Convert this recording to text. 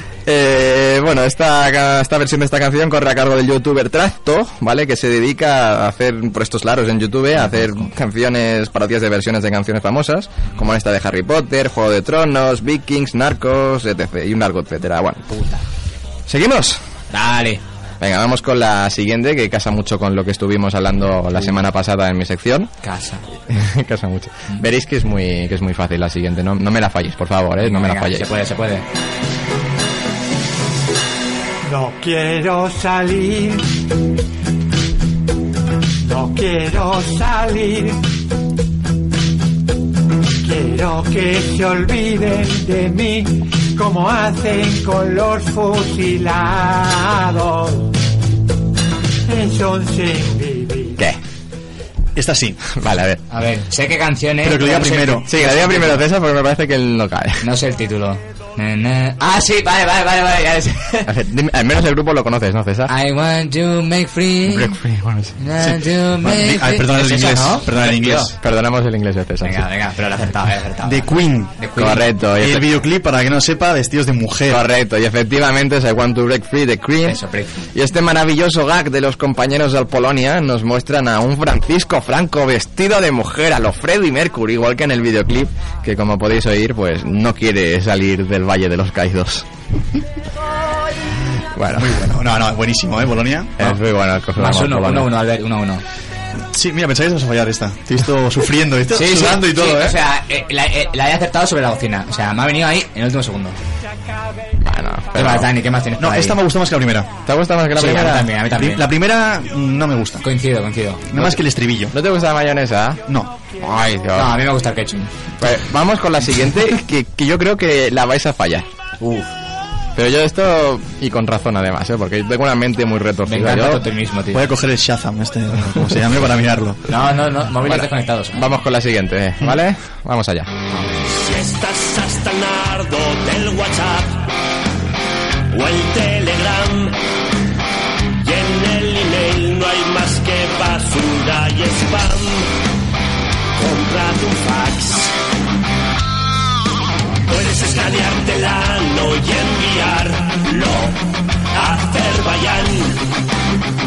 Eh, bueno, esta, ca- esta versión de esta canción corre a cargo del youtuber Tracto, ¿vale? Que se dedica a hacer por estos laros en YouTube, a hacer canciones, parodias de versiones de canciones famosas, como esta de Harry Potter, Juego de Tronos, Vikings, Narcos, etc. Y un largo etcétera. Bueno, Puta. ¿seguimos? Dale. Venga, vamos con la siguiente, que casa mucho con lo que estuvimos hablando la semana pasada en mi sección. Casa. casa mucho. Veréis que es muy, que es muy fácil la siguiente, no, no me la falléis, por favor, ¿eh? No me la Venga, falléis. Se puede, se puede. No quiero salir. No quiero salir. Quiero que se olviden de mí como hacen con los fusilados. Es un sinvivir. ¿Qué? Esta sí. Vale, a ver. A ver, sé qué canciones. Pero que lo diga no sé- primero. Sí, la diga primero César porque me parece que él no cae. No sé el título. Na, na. Ah, sí, vale, vale, vale, vale. ya sé. A ver, dime- Al menos el grupo lo conoces, ¿no, César? I want to make free. Break free, pues, bueno, sí. want to Bueno, make di- ay, free. perdona ¿Es el eso, inglés. no? Perdona el Tío. inglés. Perdonamos el inglés de César. Venga, venga, pero lo he acertado, lo he acertado. The Queen. The Queen. Correcto. Y Y el efe- videoclip, para que no sepa, vestidos de mujer. Correcto, y efectivamente es I Want to Break Free de Cream. Eso, Break Free. Y este maravilloso gag de los compañeros del Polonia nos muestran a un Francisco Franco vestido de mujer, a lo Freddie Mercury, igual que en el videoclip, que como podéis oír, pues no quiere salir del Valle de los Caídos. bueno, Muy bueno. No, no, es buenísimo, ¿eh? Bolonia. es muy bueno. el coso de Ah. Más la uno, Polonia. uno, uno, Albert, uno, uno. Sí, mira, pensaba que ibas a fallar esta. Te he visto sufriendo, te he visto sudando y todo, sí, ¿eh? O sea, eh, la, eh, la he acertado sobre la bocina. O sea, me ha venido ahí en el último segundo. Bueno, ¿Qué pero- más, Dani? ¿Qué más tienes no, por ahí? esta me gustó más que la primera. ¿Te gusta más que la Sí, a mí primera? también, a mí también. La primera mm, no me gusta. Coincido, coincido. No más que el estribillo. ¿No te gusta la mayonesa? No. Ay, Dios. No, a mí me gusta el ketchup. Pues vamos con la siguiente, que, que yo creo que la vais a fallar. Uf. Pero yo esto, y con razón además, ¿eh? porque yo tengo una mente muy Me retorcida. encanta Yo- tu optimismo, tío. Voy a coger el Shazam, este, como se llame, para mirarlo. No, no, no, móviles Bueno, desconectados. Vamos con la siguiente, ¿eh? ¿vale? Vamos allá. Si estás hasta el nardo del WhatsApp o el Telegram y en el email no hay más que basura y spam, compra tu fax. Puedes escanearte la no y enviarlo a Azerbaiyán.